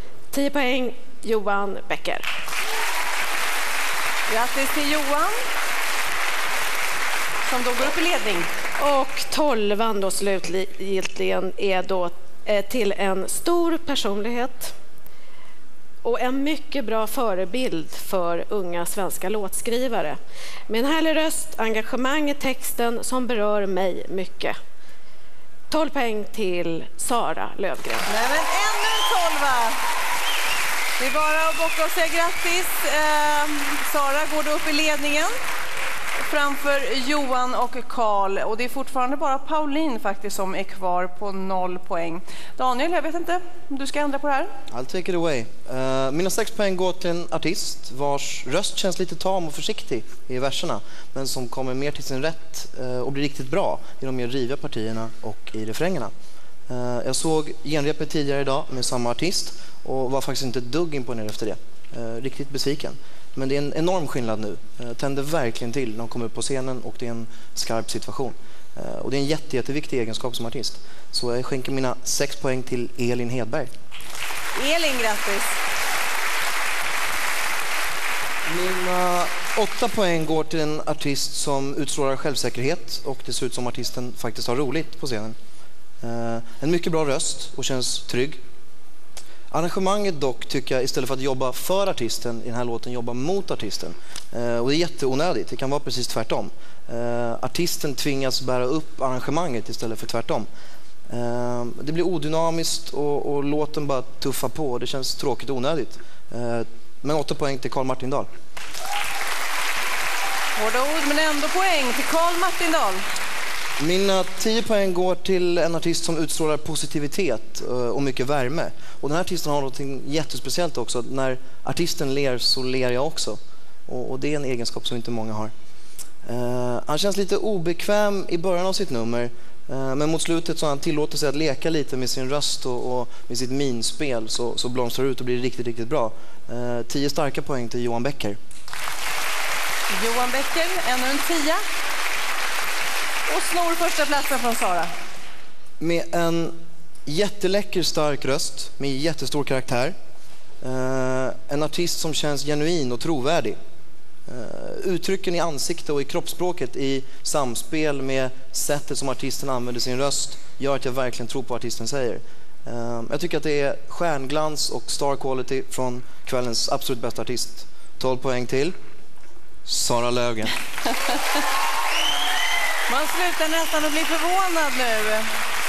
10 poäng Johan Becker. Grattis till Johan som då går upp i ledning. Och tolvan då slutligen är då eh, till en stor personlighet och en mycket bra förebild för unga svenska låtskrivare. Med en härlig röst, engagemang i texten som berör mig mycket. 12 poäng till Sara Lövgren. Nej, men ännu en tolva! Det är bara att bocka och säga grattis. Eh, Sara går du upp i ledningen framför Johan och Karl. Och det är fortfarande bara Pauline faktiskt som är kvar på noll poäng. Daniel, jag vet inte om du ska ändra på det här? I'll take it away. Uh, mina sex poäng går till en artist vars röst känns lite tam och försiktig i verserna men som kommer mer till sin rätt uh, och blir riktigt bra i de mer riviga partierna och i refrängerna. Uh, jag såg genrepet tidigare idag med samma artist och var faktiskt inte ett dugg imponerad efter det. Eh, riktigt besviken. Men det är en enorm skillnad nu. Eh, tänder verkligen till när de kommer upp på scenen och det är en skarp situation. Eh, och det är en jätte, jätteviktig egenskap som artist. Så jag skänker mina sex poäng till Elin Hedberg. Elin, grattis! Mina åtta poäng går till en artist som utstrålar självsäkerhet och det ser ut som artisten faktiskt har roligt på scenen. Eh, En mycket bra röst och känns trygg. Arrangemanget dock tycker jag istället för att jobba för artisten i den här låten jobbar mot artisten. Eh, och det är jätteonödigt, det kan vara precis tvärtom. Eh, artisten tvingas bära upp arrangemanget istället för tvärtom. Eh, det blir odynamiskt och, och låten bara tuffar på. Det känns tråkigt och onödigt. Eh, men åtta poäng till Karl Martin Dahl. Hårda ord, men ändå poäng till Karl Martindal. Mina 10 poäng går till en artist som utstrålar positivitet eh, och mycket värme. Och den här artisten har något jättespeciellt också. När artisten ler så ler jag också. Och, och det är en egenskap som inte många har. Eh, han känns lite obekväm i början av sitt nummer. Eh, men mot slutet så han tillåter sig att leka lite med sin röst och, och med sitt minspel så, så blomstrar ut och blir riktigt, riktigt bra. 10 starka poäng till Johan Becker. Johan Becker, ännu en tia. Och snor första platsen från Sara. Med en jätteläcker stark röst med jättestor karaktär. Eh, en artist som känns genuin och trovärdig. Eh, uttrycken i ansikte och i kroppsspråket i samspel med sättet som artisten använder sin röst gör att jag verkligen tror på vad artisten säger. Eh, jag tycker att det är stjärnglans och star quality från kvällens absolut bästa artist. 12 poäng till Sara Löfgren. Man slutar nästan att bli förvånad nu.